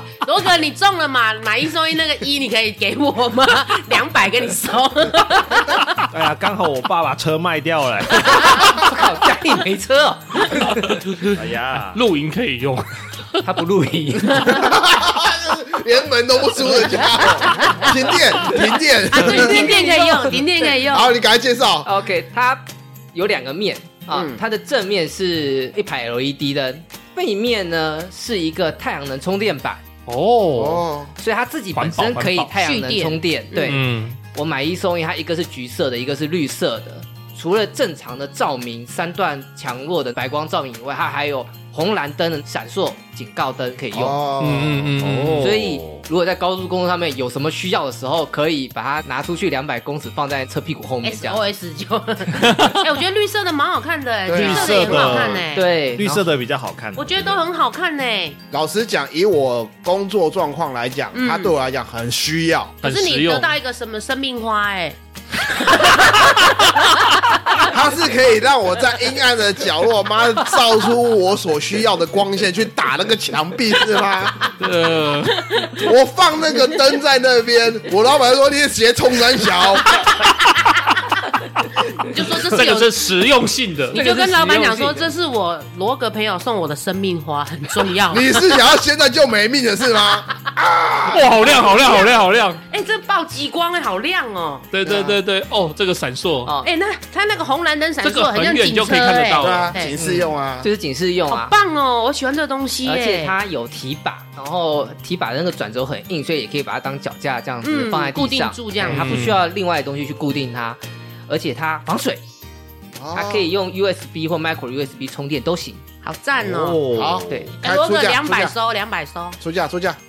罗哥你中了嘛？买一送一那个一你可以给我吗？两百给你收。 哎呀，刚好我爸把车卖掉了、靠，家里没车、哦， 哎呀，露营可以用，他不露营，连门都不出的家伙，停电，停电。啊，对，停电可以用，停电可以用。好，你赶快介绍。 OK，它有两个面啊，嗯它的正面是一排 LED 灯，背面呢是一个太阳能充电板，哦，哦，所以它自己本环身保可以环保太阳能充电。对、嗯，我买一送一，它一个是橘色的，一个是绿色的。除了正常的照明，三段强弱的白光照明以外，它还有红蓝灯的闪烁警告灯可以用。哦，嗯嗯嗯所以，哦如果在高速公路上面有什么需要的时候，可以把它拿出去两百公尺，放在车屁股后面这样。 SOS 就，哎、我觉得绿色的蛮好看的、对啊橘色的也很好看呢、，对，绿然后色的比较好看。啊我觉得都很好看呢、老实讲，以我工作状况来讲，嗯它对我来讲很需要。可很是实你得用，到一个什么生命花哎、它是可以让我在阴暗的角落，妈的照出我所需要的光线去打那个墙壁，是吗？呃，我放那个灯在那边，我老板说你直接冲三小，你就说这是这有，个是实用性的，你就跟老板讲说，这个这是我罗格朋友送我的生命花，很重要。你是想要现在就没命了是吗？是实用性哇，好亮，好亮，好亮，好亮，哎、这爆极光哎、好亮哦、对对对对，哦，这个闪烁，哦，哎、那它那个红蓝灯闪这个烁，很很像远警就车可以看得哎、到对啊，对请试用啊。就是警示用好啊，棒哦、我喜欢这个东西、哎而且它有提把，然后提把那个转轴很硬，所以也可以把它当脚架这样子嗯放在地固定上，住这样嗯它不需要另外的东西去固定它，而且它防水，哦它可以用 USB 或 Micro USB 充电都行。好赞哦、好，对，哎、开罗格出价两百出价收，两百收。出价出价，